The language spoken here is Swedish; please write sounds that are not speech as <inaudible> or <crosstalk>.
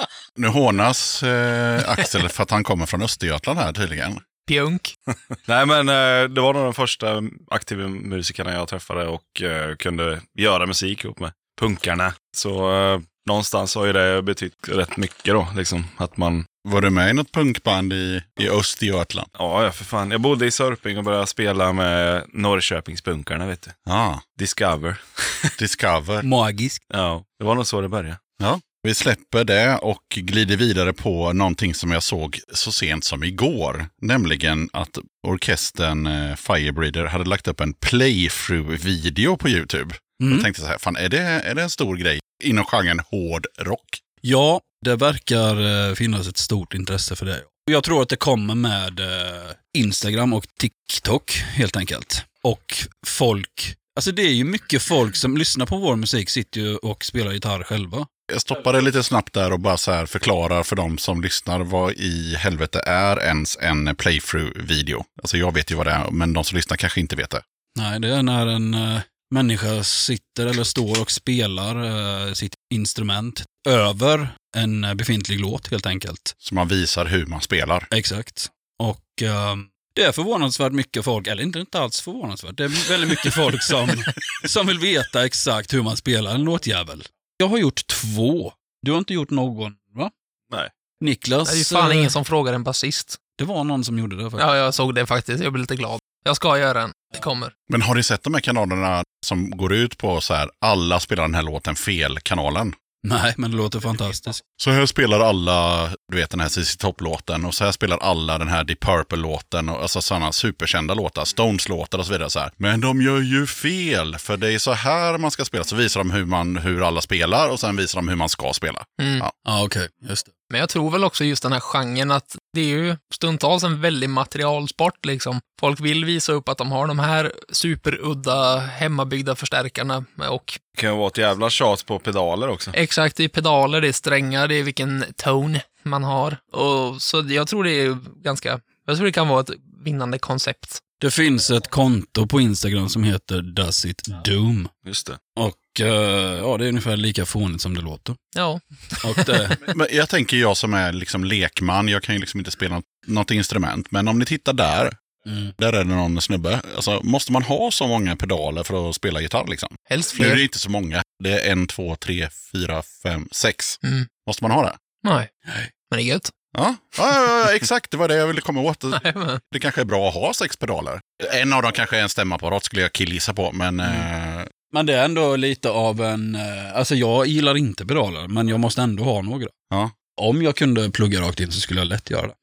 Nu hånas eh, Axel för att han kommer från Östergötland här tydligen. Pjunk. <laughs> nej, men eh, det var nog de första aktiva musikerna jag träffade och eh, kunde göra musik ihop med. Punkarna. Så eh, någonstans har ju det betytt rätt mycket då, liksom. Att man Var du med i något punkband i, i Östergötland? Ja, ja, för fan. Jag bodde i Sörping och började spela med Norrköpingspunkarna, vet du. Ja, Discover. <laughs> Discover. Magisk. Ja, det var nog så det började. Vi släpper det och glider vidare på någonting som jag såg så sent som igår. Nämligen att orkestern eh, Firebreeder hade lagt upp en playthrough-video på YouTube. Jag Mm. tänkte så här, fan är det, är det en stor grej inom genren hård rock? Ja, det verkar eh, finnas ett stort intresse för det. Jag tror att det kommer med eh, Instagram och TikTok helt enkelt. Och folk, alltså det är ju mycket folk som lyssnar på vår musik sitter ju och spelar gitarr själva. Jag stoppade lite snabbt där och bara så här förklarar för de som lyssnar vad i helvete är ens en playthrough-video. Alltså jag vet ju vad det är, men de som lyssnar kanske inte vet det. Nej, det är när en eh, människa sitter eller står och spelar eh, sitt instrument över en eh, befintlig låt helt enkelt. Så man visar hur man spelar. Exakt. Och eh, det är förvånansvärt mycket folk, eller inte, inte alls förvånansvärt, det är väldigt mycket folk <laughs> som, som vill veta exakt hur man spelar en låtjävel. Jag har gjort två. Du har inte gjort någon, va? Nej. Niklas, Det är ju fan eh, ingen som frågar en basist. det var någon som gjorde det faktiskt. Ja, jag såg det faktiskt. Jag blev lite glad. Jag ska göra en. Det kommer. Men har ni sett de här kanalerna som går ut på så här, alla spelar den här låten fel-kanalen? Nej, men det låter fantastiskt. Så här spelar alla, du vet den här ZZ Top-låten och så här spelar alla den här Deep Purple-låten och alltså sådana superkända låtar, Stones-låtar och så vidare. Så här. Men de gör ju fel, för det är så här man ska spela. Så visar de hur, man, hur alla spelar och sen visar de hur man ska spela. Mm. Ja, okej, just det. Men jag tror väl också just den här genren att det är ju stundtals en väldig materialsport liksom. Folk vill visa upp att de har de här superudda hemmabyggda förstärkarna med- och Det kan ju vara ett jävla tjat på pedaler också. exakt, det är pedaler, det är strängar, det är vilken tone man har. Och så jag tror det är ganska, jag tror det kan vara ett vinnande koncept. Det finns ett konto på Instagram som heter Does It Doom. Just det. Och eh, ja, det är ungefär lika fånigt som det låter. Ja, Och det, Men jag tänker jag som är liksom lekman, jag kan ju liksom inte spela något, något instrument, men om ni tittar där, mm, där är det någon snubbe. Alltså, måste man ha så många pedaler för att spela gitarr liksom? helst Nu är det fler. inte så många. Det är en, två, tre, fyra, fem, sex. Mm. Måste man ha det? Nej. Men det är gött. Ja, ja, ja, ja exakt. Det var det jag ville komma <laughs> åt. Nej, men- Det kanske är bra att ha sex pedaler. En av dem kanske är en stämapparat skulle jag killgissa på, men Mm. eh, Men det är ändå lite av en, eh, alltså jag gillar inte pedaler, men jag måste ändå ha några. Ja. Om jag kunde plugga rakt in så skulle jag lätt göra det.